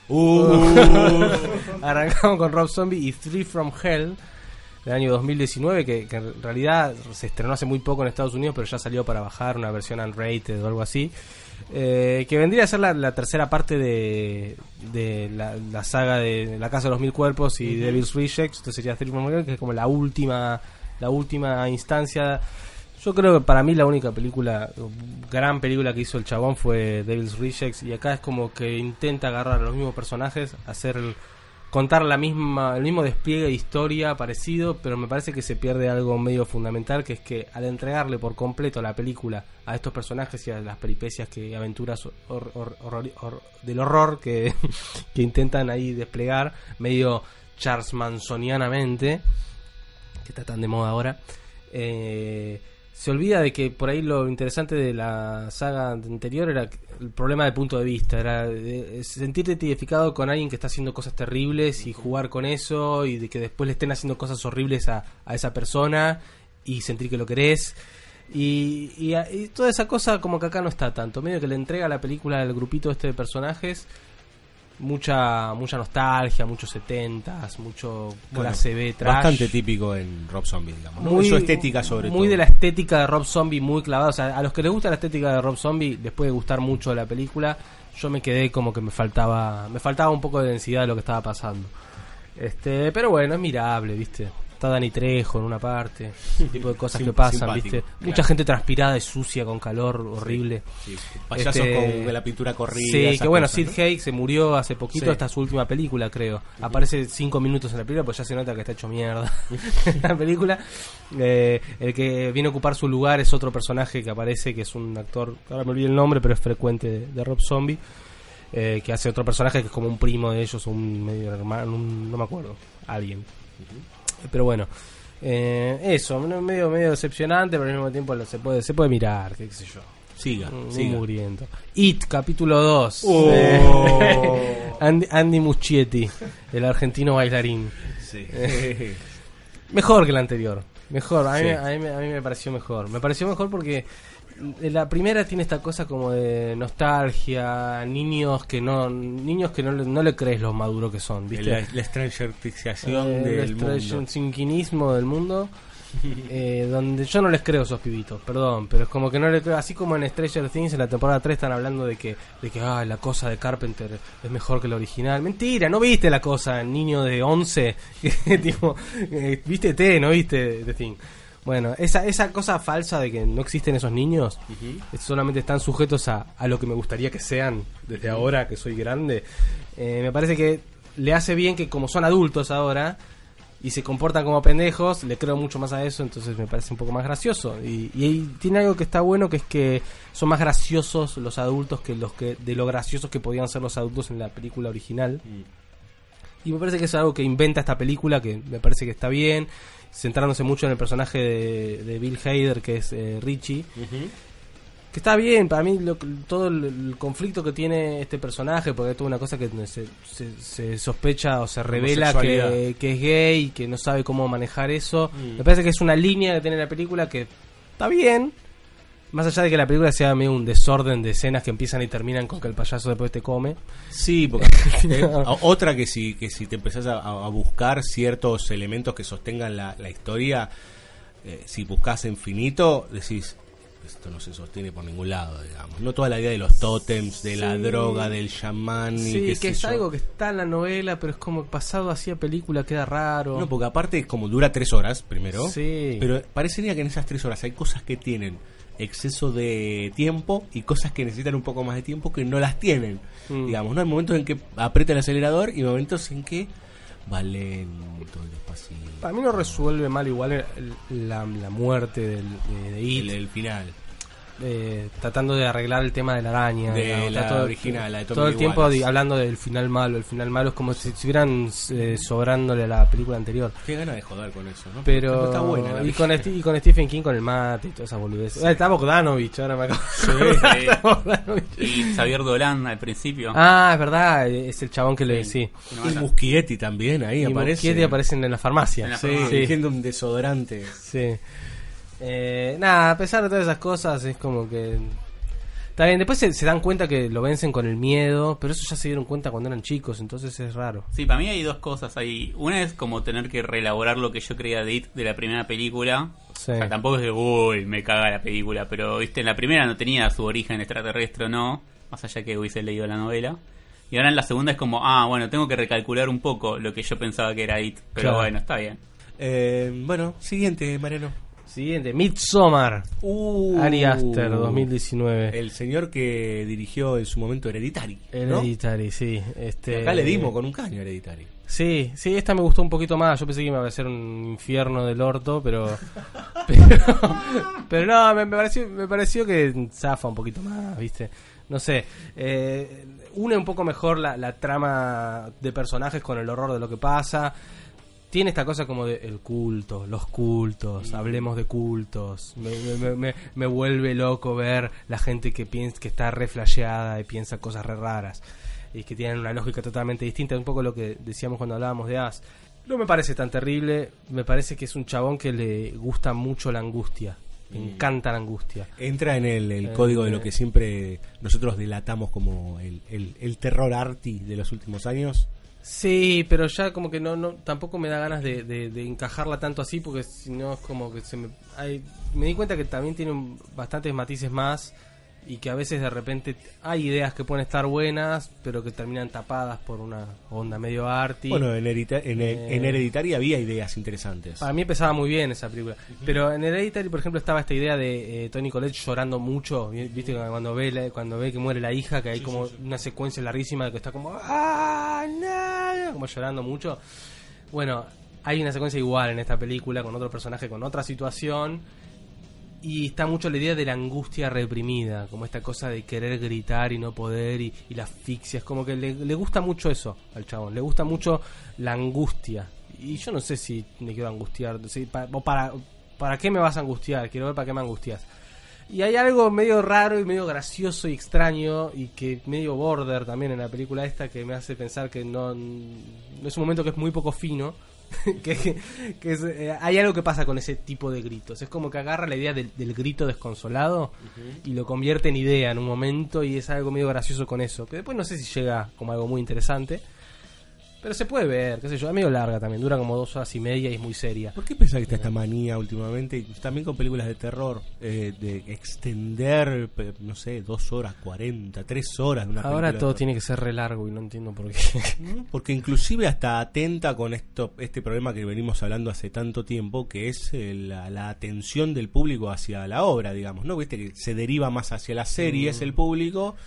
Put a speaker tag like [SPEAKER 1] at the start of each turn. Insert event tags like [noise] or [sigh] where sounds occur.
[SPEAKER 1] Uh. [laughs]
[SPEAKER 2] Arrancamos con Rob Zombie y Three from Hell del año 2019, que, que en realidad se estrenó hace muy poco en Estados Unidos, pero ya salió para bajar una versión unrated o algo así. Eh, que vendría a ser la, la tercera parte de, de la, la saga de La Casa de los Mil Cuerpos y. Devil's Rejects. Esto sería que es como la última, la última instancia. Yo creo que para mí la única película, gran película que hizo el chabón fue Devil's Rejects y acá es como que intenta agarrar a los mismos personajes, hacer el- contar la misma el mismo despliegue de historia parecido, pero me parece que se pierde algo medio fundamental que es que al entregarle por completo la película a estos personajes y a las peripecias que aventuras del horror que, [laughs] que intentan ahí desplegar medio Charles Mansonianamente que está tan de moda ahora eh, se olvida de que por ahí lo interesante de la saga anterior era el problema del punto de vista, era eh, sentirte identificado con alguien que está haciendo cosas terribles y jugar con eso y de que después le estén haciendo cosas horribles a, a esa persona y sentir que lo querés. Y, y, y toda esa cosa como que acá no está tanto, medio que le entrega la película al grupito este de personajes mucha mucha nostalgia, muchos setentas, mucho
[SPEAKER 1] Bueno,
[SPEAKER 2] clase B, trash.
[SPEAKER 1] Bastante típico en Rob Zombie, digamos. ¿no?
[SPEAKER 2] Muy-
[SPEAKER 1] Su estética sobre
[SPEAKER 2] muy
[SPEAKER 1] todo.
[SPEAKER 2] de la estética de Rob Zombie, muy clavada. O sea, a los que les gusta la estética de Rob Zombie, les puede gustar mucho la película. Yo me quedé como que me faltaba, me faltaba un poco de densidad de lo que estaba pasando. Este, pero bueno, es mirable, ¿viste? Está Dani Trejo en una parte, ese tipo de cosas [laughs]
[SPEAKER 1] Sim-
[SPEAKER 2] que pasan, ¿viste?
[SPEAKER 1] claro.
[SPEAKER 2] Mucha gente transpirada y sucia con calor horrible.
[SPEAKER 1] sí. Payasos con la pintura corrida,
[SPEAKER 2] Sí, que bueno, Sid
[SPEAKER 1] ¿no?
[SPEAKER 2] Haig se murió hace poquito, es su última película, creo. Aparece cinco minutos en la película, pues ya se nota que está hecho mierda en [laughs] [laughs] la película. Eh, el que viene a ocupar su lugar es otro personaje que aparece, que es un actor, ahora me olvidé el nombre, pero es frecuente de, de Rob Zombie. eh, que hace otro personaje que es como un primo de ellos, un medio hermano, un- no me acuerdo, alguien. Pero bueno, eh, eso, medio medio decepcionante, pero al mismo tiempo lo- se puede se puede mirar, qué sé yo.
[SPEAKER 1] Siga,
[SPEAKER 2] Un
[SPEAKER 1] siga.
[SPEAKER 2] mugriento. It, capítulo 2.
[SPEAKER 1] Oh. [laughs]
[SPEAKER 2] Andy, Andy Muschietti, el argentino bailarín.
[SPEAKER 1] Sí. [laughs]
[SPEAKER 2] Mejor que el anterior. Mejor, a mí,
[SPEAKER 1] Sí.
[SPEAKER 2] a, mí, a mí me pareció mejor. Me pareció mejor porque la primera tiene esta cosa como de nostalgia, niños que no niños que no, le- no le crees lo maduro que son, ¿viste?
[SPEAKER 1] La, la strangerfixiación
[SPEAKER 2] Eh,
[SPEAKER 1] del
[SPEAKER 2] el
[SPEAKER 1] mundo.
[SPEAKER 2] sinquinismo del mundo [laughs] eh, donde yo no les creo esos pibitos perdón pero es como que no le creo así como en Stranger Things en la temporada 3 están hablando de que de que ah, la cosa de Carpenter es mejor que la original mentira no viste la cosa niño de 11 [laughs] tipo eh, viste T no viste The Thing bueno, esa, esa cosa falsa de que no existen esos niños, es- solamente están sujetos a, a lo que me gustaría que sean desde ahora que soy grande, eh, me parece que le hace bien que como son adultos ahora, y se comportan como pendejos, le creo mucho más a eso, entonces me parece un poco más gracioso. Y, y tiene algo que está bueno, que es que son más graciosos los adultos que los que de lo graciosos que podían ser los adultos en la película original. Y me parece que es algo que inventa esta película, que me parece que está bien, centrándose mucho en el personaje de, de Bill Hader, que es eh, Richie. Que está bien, para mí lo- todo el, el conflicto que tiene este personaje, porque es toda una cosa que se, se- se sospecha o se revela que, que es gay y que no sabe cómo manejar eso.
[SPEAKER 1] Mm.
[SPEAKER 2] Me parece que es una línea que tiene la película que está bien. Más allá de que la película sea medio un desorden de escenas que empiezan y terminan con que el payaso después te come.
[SPEAKER 1] Sí, porque [laughs] eh, otra que si, que si te empezás a, a buscar ciertos elementos que sostengan la, la historia, eh, si buscas infinito, decís, esto no se sostiene por ningún lado, digamos. No toda la idea de los tótems, de la droga, del chamán, y
[SPEAKER 2] Sí,
[SPEAKER 1] qué
[SPEAKER 2] que es
[SPEAKER 1] yo.
[SPEAKER 2] algo que está en la novela, pero es como pasado así a película, queda raro.
[SPEAKER 1] No, porque aparte como dura tres horas, primero.
[SPEAKER 2] Sí.
[SPEAKER 1] Pero parecería que en esas tres horas hay cosas que tienen exceso de tiempo y cosas que necesitan un poco más de tiempo que no las tienen.
[SPEAKER 2] Mm.
[SPEAKER 1] Digamos, ¿no? Hay momentos en que aprieta el acelerador y momentos en que va lento, despacito.
[SPEAKER 2] Para mí no resuelve mal igual el- el- la, la muerte del, de, de It.
[SPEAKER 1] El, el final.
[SPEAKER 2] Eh, tratando de arreglar el tema de la araña.
[SPEAKER 1] De
[SPEAKER 2] digamos,
[SPEAKER 1] la
[SPEAKER 2] está todo,
[SPEAKER 1] original, la de Tommy
[SPEAKER 2] todo el tiempo
[SPEAKER 1] Wallace.
[SPEAKER 2] hablando del final malo. El final malo es como si estuvieran eh, sobrándole a la película anterior.
[SPEAKER 1] Qué gana de joder con eso, ¿no?
[SPEAKER 2] Pero
[SPEAKER 1] está buena. la
[SPEAKER 2] y, con y con Stephen King con el mate y todas esas boludeces. Ah, está Bogdanovich, ahora me acabo
[SPEAKER 3] Sí. [laughs]
[SPEAKER 2] Bogdanovich.
[SPEAKER 3] Y Xavier Dolan al principio.
[SPEAKER 2] Ah, es verdad, es el chabón que le sí.
[SPEAKER 1] Y Muschietti también ahí
[SPEAKER 2] Y
[SPEAKER 1] aparece.
[SPEAKER 2] Muschietti aparecen en la farmacia.
[SPEAKER 3] En la
[SPEAKER 1] Sí,
[SPEAKER 3] farmacia.
[SPEAKER 1] un desodorante.
[SPEAKER 2] Sí. Eh, nada, a pesar de todas esas cosas, es como que. Está bien, después se, se dan cuenta que lo vencen con el miedo, pero eso ya se dieron cuenta cuando eran chicos, entonces es raro.
[SPEAKER 3] Sí, para mí hay dos cosas ahí. Una es como tener que reelaborar lo que yo creía de It de la primera película.
[SPEAKER 2] Sí.
[SPEAKER 3] O sea, tampoco es de, uy, me caga la película, pero viste, en la primera no tenía su origen extraterrestre o no, más allá que hubiese leído la novela. Y ahora en la segunda es como, ah, bueno, tengo que recalcular un poco lo que yo pensaba que era It, pero
[SPEAKER 1] Claro.
[SPEAKER 3] bueno, está bien.
[SPEAKER 1] Eh, bueno, siguiente, Mariano.
[SPEAKER 2] Siguiente, Midsommar.
[SPEAKER 1] Uh,
[SPEAKER 2] Ari Aster, 2019.
[SPEAKER 1] El señor que dirigió en su momento Hereditary. ¿no?
[SPEAKER 2] Hereditary, sí. Este,
[SPEAKER 1] Acá le dimos con un caño Hereditary.
[SPEAKER 2] Sí, sí, esta me gustó un poquito más. Yo pensé que iba a ser un infierno del orto, pero. [laughs] pero, pero no, me, me pareció, me pareció que zafa un poquito más, ¿viste? No sé. eh, une un poco mejor la, la trama de personajes con el horror de lo que pasa. Tiene esta cosa como de el culto, los cultos, hablemos de cultos. Me, me- me- me vuelve loco ver la gente que piensa que está re flasheada y piensa cosas re raras y que tienen una lógica totalmente distinta. Un poco lo que decíamos cuando hablábamos de As. No me parece tan terrible, me parece que es un chabón que le gusta mucho la angustia. Me
[SPEAKER 1] Mm.
[SPEAKER 2] encanta la angustia.
[SPEAKER 1] Entra en el, el
[SPEAKER 2] Eh,
[SPEAKER 1] código de lo
[SPEAKER 2] eh.
[SPEAKER 1] que siempre nosotros delatamos como el, el- el terror arty de los últimos años.
[SPEAKER 2] Sí, pero ya como que no, no tampoco me da ganas de, de- de encajarla tanto así porque si no es como que se me... hay- me di cuenta que también tiene bastantes matices más y que a veces de repente hay ideas que pueden estar buenas pero que terminan tapadas por una onda medio arty.
[SPEAKER 1] Bueno, en, en,
[SPEAKER 2] Eh,
[SPEAKER 1] en Hereditary había ideas interesantes.
[SPEAKER 2] Para mí empezaba muy bien esa película. Pero en Hereditary, por ejemplo, estaba esta idea de eh, Tony Collette llorando mucho. Vi- Viste cuando ve, la- cuando ve que muere la hija, que hay como una secuencia larguísima de que está como. ¡Ah, no! Como llorando mucho. Bueno, hay una secuencia igual en esta película con otro personaje, con otra situación. Y está mucho la idea de la angustia reprimida, como esta cosa de querer gritar y no poder y, y la asfixia. Es como que le, le gusta mucho eso al chabón, le gusta mucho la angustia. Y yo no sé si me quiero angustiar, si pa- o para, ¿para qué me vas a angustiar? Quiero ver para qué me angustias. Y hay algo medio raro y medio gracioso y extraño y que medio border también en la película esta que me hace pensar que no es un momento que es muy poco fino. [laughs] que, que- que es, eh, hay algo que pasa con ese tipo de gritos. Es como que agarra la idea del, del grito desconsolado y lo convierte en idea en un momento y es algo medio gracioso con eso. Que después no sé si llega como algo muy interesante. Pero se puede ver, qué sé yo, es medio larga también, dura como dos horas y media y es muy seria.
[SPEAKER 1] ¿Por qué pensás que está esta manía últimamente? Y también con películas de terror, eh, de extender, no sé, dos horas, cuarenta, tres horas de una
[SPEAKER 2] Ahora todo tiene que ser re largo y no entiendo por qué.
[SPEAKER 1] Porque inclusive hasta atenta con esto este problema que venimos hablando hace tanto tiempo, que es eh, la, la atención del público hacia la obra, digamos, ¿no? Viste que se deriva más hacia las series
[SPEAKER 2] Mm.
[SPEAKER 1] el público.